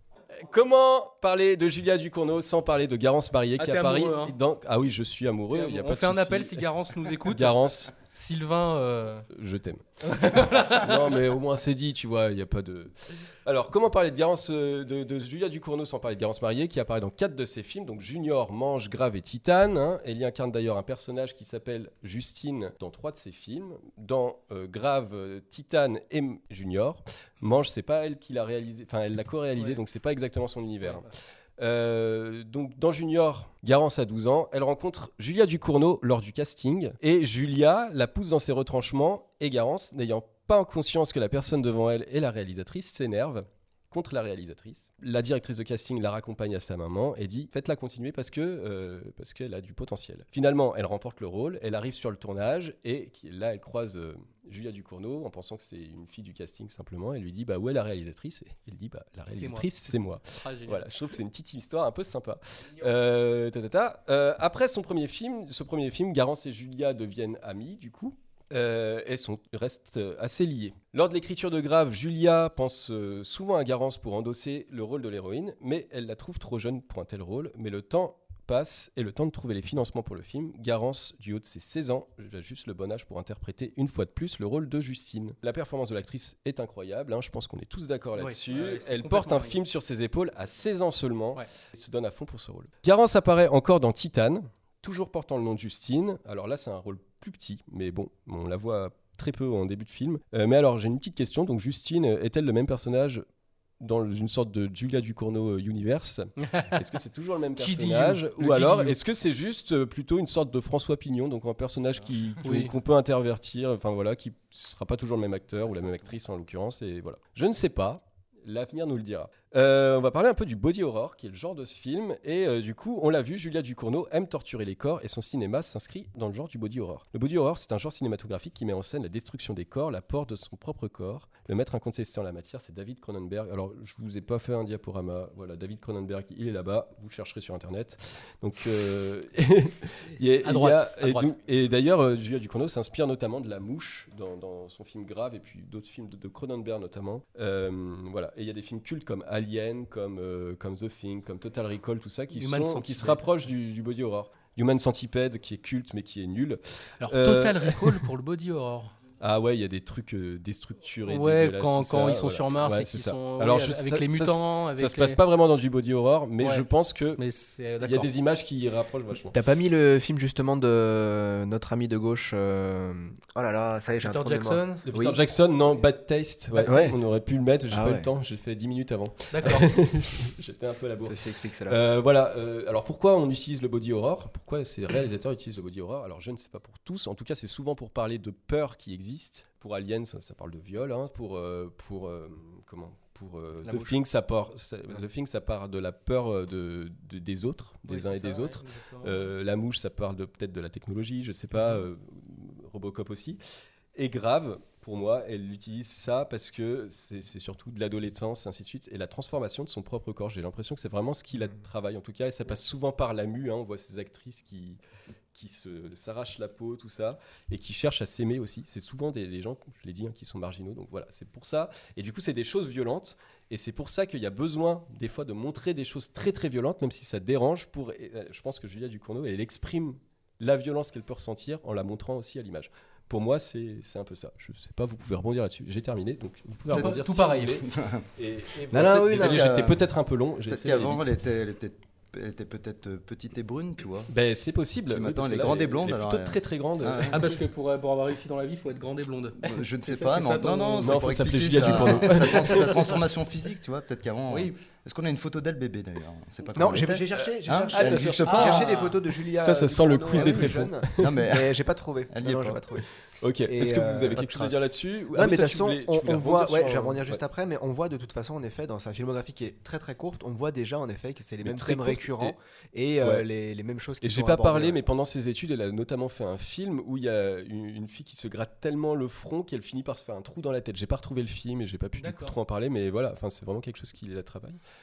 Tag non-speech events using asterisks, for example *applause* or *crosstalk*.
Comment parler de Julia Ducournau sans parler de Garance Marié Ah, qui t'es à Paris amoureux, hein. et dans- Ah oui, je suis amoureux. il y a pas On de fait un souci. appel si *laughs* Garance nous écoute. Garance, Sylvain, euh, je *laughs* t'aime. non, mais au moins c'est dit, tu vois, il n'y a pas de. Alors, comment parler de Garance, euh, de, de Julia Ducournau sans parler de Garance Marié qui apparaît dans quatre de ses films, donc Junior, Mange, Grave et Titane. hein. Elle y incarne d'ailleurs un personnage qui s'appelle Justine dans trois de ses films, dans euh, Grave, euh, Titane et M- Junior. Mange, c'est pas elle qui l'a réalisé, enfin elle l'a co-réalisé, Ouais. donc c'est pas exactement son univers. ouais, Euh, donc dans Junior, Garance a 12 ans, elle rencontre Julia Ducournau lors du casting et Julia la pousse dans ses retranchements et Garance, n'ayant pas conscience que la personne devant elle est la réalisatrice, s'énerve contre la réalisatrice. La directrice de casting la raccompagne à sa maman et dit faites-la continuer parce que euh, parce qu'elle a du potentiel. Finalement, elle remporte le rôle, elle arrive sur le tournage et qui- là elle croise euh, Julia Ducournau en pensant que c'est une fille du casting simplement, elle lui dit bah où est la réalisatrice Et elle dit bah la C'est moi. réalisatrice c'est moi. tragique. Voilà, je trouve que c'est une petite histoire un peu sympa. Euh, ta, ta, ta. Euh, après son premier film, ce premier film, Garance et Julia deviennent amies, du coup. euh, et sont, restent euh, assez liées. Lors de l'écriture de Grave, Julia pense euh, souvent à Garance pour endosser le rôle de l'héroïne, mais elle la trouve trop jeune pour un tel rôle. Mais le temps passe et le temps de trouver les financements pour le film, Garance, du haut de ses 16 ans, a juste le bon âge pour interpréter une fois de plus le rôle de Justine. La performance de l'actrice est incroyable, hein, je pense qu'on est tous d'accord Ouais, là-dessus. ouais, c'est Elle porte un complètement film sur ses épaules à 16 ans seulement Ouais. et se donne à fond pour ce rôle. Garance apparaît encore dans Titan, toujours portant le nom de Justine. Alors là, c'est un rôle plus petit, mais bon, on la voit très peu en début de film. Euh, mais alors, j'ai une petite question. Donc, Justine, euh, est-elle le même personnage dans une sorte de Julia Ducournau euh, universe. Est-ce que c'est toujours le même personnage ou alors est-ce que c'est juste euh, plutôt une sorte de François Pignon, donc un personnage qui qu'on Oui. qu'on peut intervertir, enfin voilà, qui sera pas toujours le même acteur ou la même actrice en l'occurrence et voilà. Je ne sais pas. L'avenir nous le dira. Euh, on va parler un peu du body horror, qui est le genre de ce film. Et euh, du coup, on l'a vu, Julia Ducournau aime torturer les corps et son cinéma s'inscrit dans le genre du body horror. Le body horror, c'est un genre cinématographique qui met en scène la destruction des corps, l'apport de son propre corps. Le maître incontesté en la matière, c'est David Cronenberg. Alors, je vous ai pas fait un diaporama. Voilà, David Cronenberg, il est là-bas. Vous le chercherez sur Internet. Donc, euh, *laughs* il y a- il y a- droite, à et droite. donc- et d'ailleurs, euh, Julia Ducournau s'inspire notamment de La Mouche dans, dans son film Grave et puis d'autres films de, de Cronenberg notamment. Euh, voilà. Et il y a des films cultes comme Alien, comme, euh, comme The Thing, comme Total Recall, tout ça qui, Human sont, qui se Centipede. rapprochent du, du body horror. Human Centipede qui est culte mais qui est nul. Alors, Euh, Total Recall pour le body *laughs* horror. Ah ouais, il y a des trucs euh, déstructurés. Ouais, dégueulasses, quand- tout quand ça, ils sont voilà. sur Mars Ouais, et c'est qu'ils ça. sont- Alors, oui, je- avec ça- les ça se- mutants, avec ça se passe les- pas vraiment dans du body horror, mais Ouais. je pense que Mais c'est- il y a d'accord. des images qui y rapprochent vachement. T'as pas mis le film justement de notre ami de gauche euh, Oh là là, ça y est, j'ai un Peter trou de mémoire. Jackson De Oui. Peter Jackson, non, Bad Taste. ouais. Bad Taste. On aurait pu le mettre, j'ai pas Ah eu ouais. le temps, j'ai fait 10 minutes avant. *laughs* D'accord. J'étais un peu à la bourre. Ceci explique cela. Euh, voilà, euh, alors pourquoi on utilise le body horror Pourquoi ces réalisateurs utilisent le body horror Alors je ne sais pas pour tous, en tout cas c'est souvent pour parler de peurs qui existent. Pour Alien, ça, ça parle de viol, hein. pour, euh, pour euh, comment pour euh, La The, mouche. Thing, ça part, ça- The Thing, ça part de la peur euh, de, de- des autres, des Oui, uns c'est et ça, des ouais, autres. exactement. Euh, la mouche, ça parle de- peut-être de la technologie, je sais pas, euh, Robocop aussi. Et grave, pour moi, elle utilise ça parce que c'est c'est surtout de l'adolescence, ainsi de suite, et la transformation de son propre corps. J'ai l'impression que c'est vraiment ce qui la travaille, en tout cas, et ça passe souvent par la mue. hein. On voit ces actrices qui qui se- s'arrachent la peau, tout ça, et qui cherchent à s'aimer aussi. C'est souvent des, des gens, je l'ai dit, hein, qui sont marginaux. Donc voilà, c'est pour ça. Et du coup, c'est des choses violentes. Et c'est pour ça qu'il y a besoin, des fois, de montrer des choses très, très violentes, même si ça dérange. Pour, et, euh, je pense que Julia Ducournau, elle exprime la violence qu'elle peut ressentir en la montrant aussi à l'image. Pour moi, c'est c'est un peu ça. Je sais pas, vous pouvez rebondir là-dessus. J'ai terminé, donc vous pouvez Tout- rebondir. tout si pareil. vous voulez. Et, et Non, voilà, non, oui, peut-être- non, désolé, mais, j'étais euh, peut-être un peu long. j'ai Peut-être essayé d'aller qu'avant, vite. elle était, elle était, elle était peut-être euh, petite et brune, tu vois. Ben, c'est possible. Mais oui, maintenant, parce elle que est là, grande et blonde, Elle est alors, plutôt elle- très très grande. Ah, ouais. Ah, parce que pour, euh, pour avoir réussi dans la vie, il faut être grande et blonde. Euh, *laughs* Je ne sais C'est ça, pas, c'est non, ça ton- non, non, Non, c'est faut pour s'appeler expliquer Julia sa- *laughs* Ducournau. *laughs* sa trans- la transformation physique, tu vois, peut-être qu'avant. Oui. euh, Est-ce qu'on a une photo d'elle bébé d'ailleurs On sait pas comment Non, elle j'ai était. j'ai cherché, j'ai Ah, Hein cherché. Elle n'existe J'ai pas. cherché des photos de Julia. Ça, ça euh, sent le Ducournau, quiz des euh, très jeune. Non, mais- Mais j'ai pas trouvé. Elle y Non, est non, pas. j'ai pas trouvé. Ok, Et, est-ce que vous euh, avez pas de quelque chose à trace. dire là-dessus Ah Ouais, mais de toi, tu toute façon, voulais- tu on, voulais on rebondir voit, ouais, sur- euh, je vais rebondir juste Ouais. après, mais on voit de toute façon, en effet, dans sa filmographie qui est très très courte, on voit déjà en effet que c'est les Mais mêmes très thèmes courte, récurrents et, euh, ouais. les, les mêmes choses qui Et j'ai sont pas abordées, parlé, ouais. mais pendant ses études, elle a notamment fait un film où il y a une, une fille qui se gratte tellement le front qu'elle finit par se faire un trou dans la tête. J'ai pas retrouvé le film et j'ai pas pu du coup D'accord. trop en parler, mais voilà, enfin c'est vraiment quelque chose qui la travaille.